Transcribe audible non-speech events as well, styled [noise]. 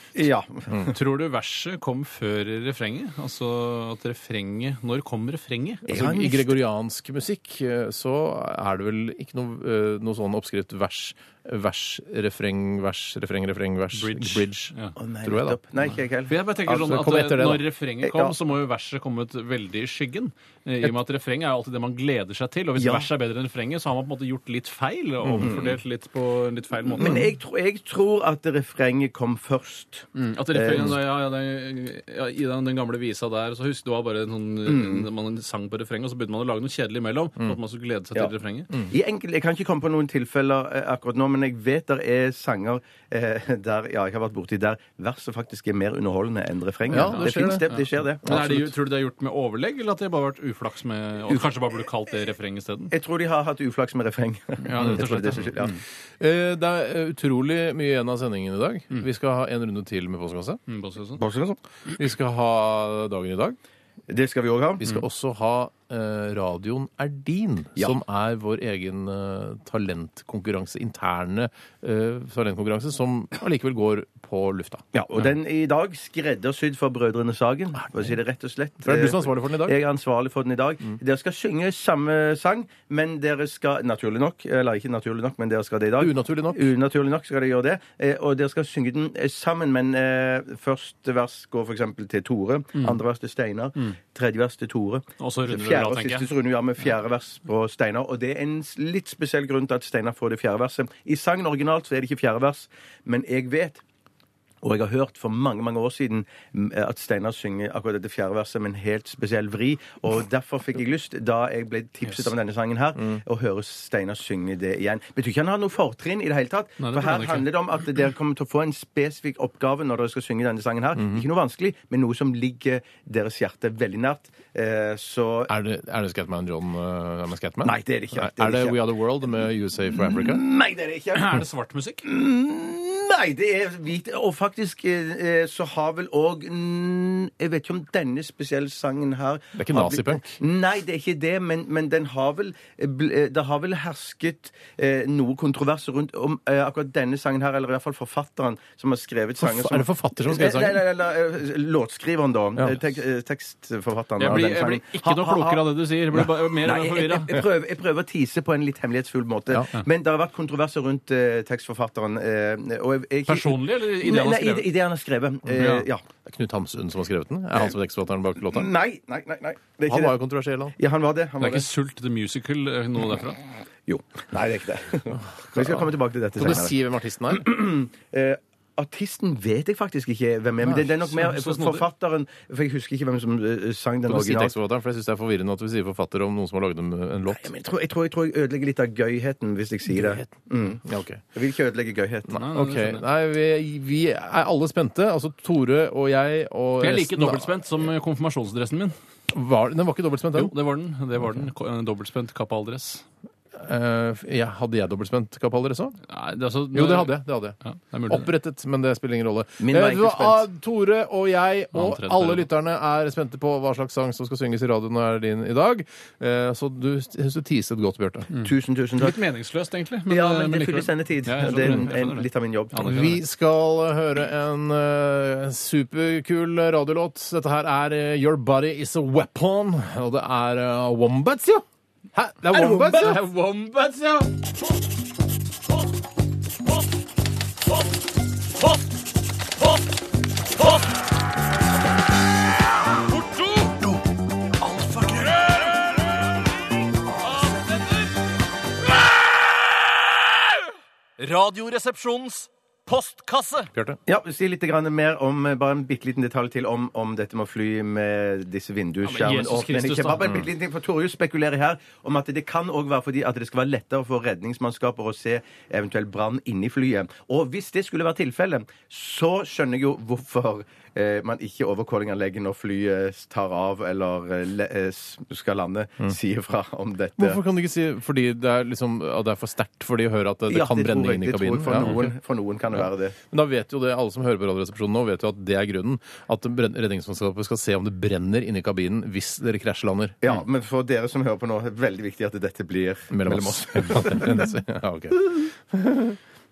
Ja. Tror du verset kom før refrenget? Altså at refrenget Når kom refrenget? Altså, I gregoriansk musikk eh, så er det vel ikke noe, eh, noe sånn oppskrift vers, vers, refreng, vers, refreng, refreng, vers, Bridge. bridge. Ja. Å, nei, Tror jeg, da. nettopp. Nei, ikke jeg For heller. jeg bare tenker Altså, sånn det at kom etter det, da. Når refrenget kom, Eh, Ja. så må jo verset kommet veldig i skyggen. eh, I og med at refrenget er jo alltid det man gleder seg til. Og hvis Ja. Mm. verset er bedre enn refrenget, så har man på en måte gjort litt feil. Og omfordelt litt på en litt feil måte. Men jeg, tror- jeg tror at refrenget kom først. Mm, At Eh, refrenget, ja, ja, den, ja, I den, den gamle visa der, så husker du det var bare en Mm. sånn Man sang på refrenget, og så begynte man å lage noe kjedelig imellom. sånn At man skulle glede seg Ja. Mm. til refrenget. I enkel, jeg kan ikke komme på noen tilfeller eh, akkurat nå, men jeg vet der er sanger eh, der ja, jeg har vært borti der verset faktisk er mer underholdende enn refrenget. Ja, det skjer finnes det. det. Det skjer det. Men er det, jo- tror du det er gjort med overlegg, eller at det bare har vært uflaks med og Kanskje bare burde kalt det refreng isteden? Jeg tror de har hatt uflaks med refreng. Ja, rett og Jeg tror [laughs] slett, det er det som skjer, ja. Eh, Det er eh, utrolig mye igjen av sendingen i dag. Vi skal ha en runde til med postkasse. Mm, bare si det sånn. Vi skal ha dagen i dag. Det skal vi òg ha. Vi skal også ha eh, Radioen er din, Ja. som er vår egen eh, talentkonkurranse, interne eh, talentkonkurranse, som allikevel går på lufta. Ja, og den er i dag skreddersydd for Brødrene Sagen. For å si det rett og slett. For Ah, det er du som er ansvarlig for den i dag? Mm. Jeg er ansvarlig for den i dag. Dere skal synge samme sang, men dere skal Naturlig nok. Eller ikke naturlig nok, men dere skal det i dag. Unaturlig nok. Unaturlig nok skal dere gjøre det. Eh, Og dere skal synge Mm. den eh, sammen, men eh, første vers går f.eks. til Tore. Andre vers til Steinar. tredje vers til Tore. Og så runder du det fjerde av, og tenker jeg. siste runder vi av med fjerde vers på Steinar. Og det er en s- litt spesiell grunn til at Steinar får det fjerde verset. I sangen originalt så er det ikke fjerde vers, men jeg vet og jeg har hørt for mange mange år siden mm, at Steinar synger akkurat dette fjerde verset med en helt spesiell vri. Og derfor fikk jeg lyst, da jeg ble tipset om denne sangen her, Mm. å høre Steinar synge det igjen. Betyr ikke han har noe fortrinn i det hele tatt. for Nei, det burde her han ikke. handler det om at dere kommer til å få en spesifikk oppgave når dere skal synge denne sangen her. Mhm. Ikke noe vanskelig, men noe som ligger deres hjerte veldig nært. Eh, så Er det, er det Scatman John eh, med Scatman? Nei, det er det ikke. Nei, Det er er det det ikke. We Are The World med USA for Africa? Nei, det er det ikke! Er det svart musikk? Mm, Nei, det er hvit. Og faktisk eh, eh, så har vel òg Jeg vet ikke om denne spesielle sangen her Det er ikke har blitt- nazipunk? Nei, det er ikke det, men, men den har vel eh, bl- eh, Det har vel hersket eh, noe kontrovers rundt om eh, akkurat denne sangen her, eller i hvert fall forfatteren som har skrevet sangen. er det forfatter som har skrevet sangen? Nei, nei, nei, nei, eh, låtskriveren, da. Ja. Eh, Tek, eh, tekstforfatteren. Jeg av blir, denne jeg sangen. blir ikke noe Ha- ha- ha- klokere av det du sier. Jeg blir bare mer Nei, jeg, forvirra. jeg, jeg, prøver, jeg prøver å tise på en litt hemmelighetsfull måte. Ja. Men det har vært kontroverser rundt eh, tekstforfatteren. eh, og jeg, jeg, Personlig, eller i det han har Nei, skrevet? i, i det han har skrevet. Eh, Ja. ja. Det er Knut Hamsun som har skrevet den? Er han som er tekstforfatteren bak låta? Nei, nei, nei. nei. Han Det Mm, er ikke var det. jo kontroversiell, han. Ja, han var det. Han Det var er ikke Sult the Musical eh, noe derfra? Jo. Nei, det er [laughs] ikke det. [laughs] Vi skal komme tilbake til dette Kan du senere. si hvem artisten er? Eh, Artisten vet jeg faktisk ikke hvem er, men det, det er nok mer så- så snodig. forfatteren For jeg husker ikke hvem som eh, sang den Kan du si originalt. tekstforfatteren? For jeg syns det er forvirrende at vi sier forfatter om noen som har laget en, en låt. Men Jeg tror, jeg tror jeg tror jeg ødelegger litt av gøyheten hvis jeg sier det. Ja, ok. Jeg vil ikke ødelegge gøyheten. Nei, nei, Ok, det skjønner jeg. nei, vi, vi er alle spente. Altså Tore og jeg og Jeg er like resten av- dobbeltspent som eh, konfirmasjonsdressen min. Var, den var ikke dobbeltspent, Jo, den. det var den. Det var den. Ko- en Dobbeltspent kappaldress. Eh, jeg, hadde jeg dobbeltspent kappaller også? Nei, det er altså- Jo, det hadde jeg. Det hadde jeg. Ja, det er mulig. det. Opprettet, men det spiller ingen rolle. Min var Eh, egentlig hva- ah, Tore og jeg Annen og tredje alle periode. lytterne er spente på hva slags sang som skal synges i radioen og er din i dag. Eh, Så du, jeg synes du teaset godt, Bjørte. Tusen, tusen takk. Litt meningsløst, egentlig. eh, Ja, men det likevel. fylles sendetid. Ja, jeg skjønner Det er en, jeg skjønner en, litt av min jobb. Ja, det- Vi skal høre en eh, superkul radiolåt. Dette her er eh, Your Body Is A Weapon, og det er eh, Wombats, jo! Hæ? Det er Wombats, Det jo! er Wombats, ja! Radioresepsjonens postkasse. Bjarte. Ja, Si litt grann mer om eh, bare en bitte liten detalj til om, om dette med å fly med disse Ja, men vindusskjermene Jesus åpne eller Kristus, ikke. da. Bare en bitte liten ting, for Torjus spekulerer her om at det kan òg være fordi at det skal være lettere for redningsmannskaper å se eventuell brann inni flyet. Og hvis det skulle være tilfellet, så skjønner jeg jo hvorfor eh, man ikke overkålinganlegget når flyet tar av eller eh, le, eh, s- skal lande, sier fra om dette. Hvorfor kan du ikke si fordi det er, liksom, at det er for sterkt for de hører at det, det Ja, kan tror brenne jeg- inn i det tror jeg kabinen? For, Ja, noen, ok. for noen kan det være det. Men da vet jo det, alle som hører på Radioresepsjonen nå, vet jo at det er grunnen. At brenn- Redningsmannskapet skal se om det brenner inni kabinen hvis dere krasjlander. Ja, men for dere som hører på nå, er det veldig viktig at dette blir Mellom oss. [laughs] ja, ok.